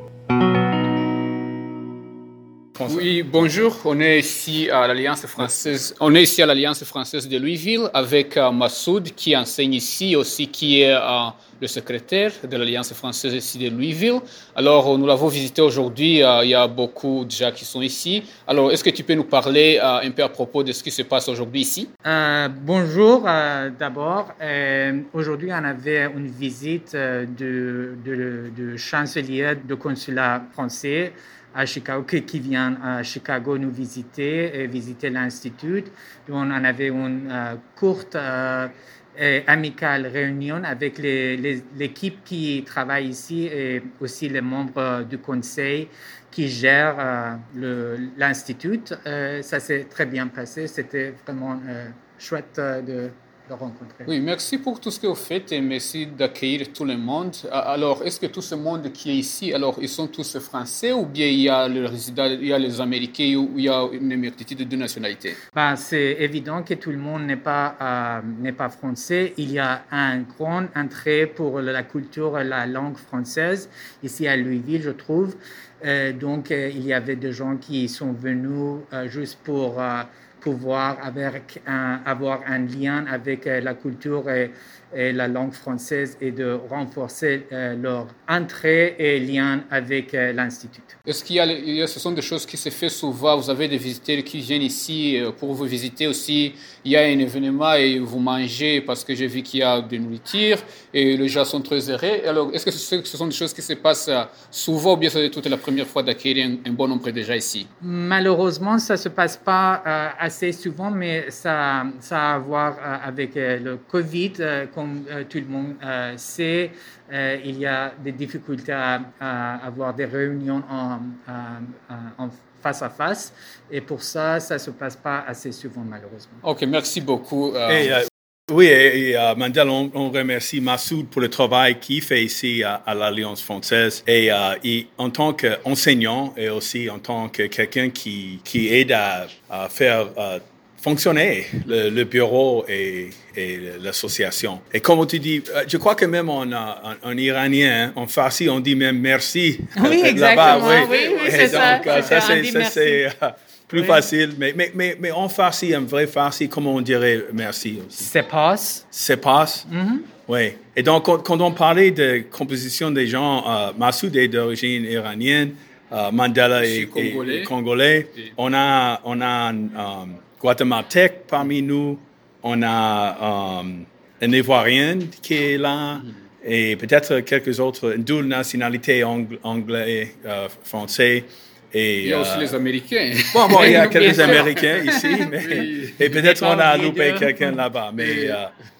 Oui, bonjour. On est ici à l'Alliance française. On est ici à l'Alliance française de Louisville avec euh, Massoud qui enseigne ici aussi, qui est euh, le secrétaire de l'Alliance française ici de Louisville. Alors, nous l'avons visité aujourd'hui. Euh, il y a beaucoup de gens qui sont ici. Alors, est-ce que tu peux nous parler un peu à propos de ce qui se passe aujourd'hui ici? Bonjour. D'abord, aujourd'hui, on avait une visite de, de, de chancelier de consulat français à Chicago, qui, vient à Chicago nous visiter et visiter l'Institut. On en avait une euh, courte euh, et amicale réunion avec l'équipe qui travaille ici et aussi les membres du conseil qui gèrent euh, l'Institut. ça s'est très bien passé. C'était vraiment chouette de rencontrer. Oui, merci pour tout ce que vous faites et merci d'accueillir tout le monde. Alors, est-ce que tout ce monde qui est ici, alors ils sont tous français ou bien il y a les résidents, il y a les Américains ou il y a une multitude de nationalités? Ben, C'est évident que tout le monde n'est pas, euh, n'est pas français. Il y a un grand intérêt pour la culture et la langue française ici à Louisville, je trouve. Euh, donc, euh, il y avait des gens qui sont venus juste pour pouvoir avec un, avoir un lien avec euh, la culture et, la langue française et de renforcer euh, leur entrée et lien avec euh, l'Institut. Est-ce qu'il y a, ce sont des choses qui se font souvent Vous avez des visiteurs qui viennent ici euh, pour vous visiter aussi. Il y a un événement et vous mangez parce que j'ai vu qu'il y a de nourriture et les gens sont très heureux. Alors, est-ce que ce sont des choses qui se passent souvent ou bien c'est toute la première fois d'acquérir un, bon nombre de gens ici? Malheureusement, ça ne se passe pas assez souvent, mais ça, ça a à voir avec le Covid comme euh, tout le monde euh, sait, euh, il y a des difficultés à, avoir des réunions en, face à face. Et pour ça, ça ne se passe pas assez souvent, malheureusement. OK, merci beaucoup. oui, et, Mandel, on, remercie Massoud pour le travail qu'il fait ici à, l'Alliance française. Et, en tant qu'enseignant et aussi en tant que quelqu'un qui, qui aide à, faire fonctionner, le, bureau et, l'association. Et comme tu dis, euh, je crois que même en, en, iranien, en farsi, on dit même merci. Oui, exactement. Oui, oui, c'est ça. ça c'est plus facile. Mais, mais, mais, mais, en farsi, un vrai farsi, comment on dirait merci aussi? C'est passe. C'est passe. Mm-hmm. Oui. Et donc, quand, on parlait de composition des gens, euh, Massoud est d'origine iranienne, euh, Mandela est, congolais. On a, on a un um, guatémaltèque parmi nous. On a um, un Ivoirien qui est là. Mm-hmm. Et peut-être quelques autres, une double nationalité anglais, euh, français. Et, il y a aussi euh, les Américains. Bon, bon, il y a quelques Américains ici, mais, et peut-être on a loupé quelqu'un là-bas. Mais euh,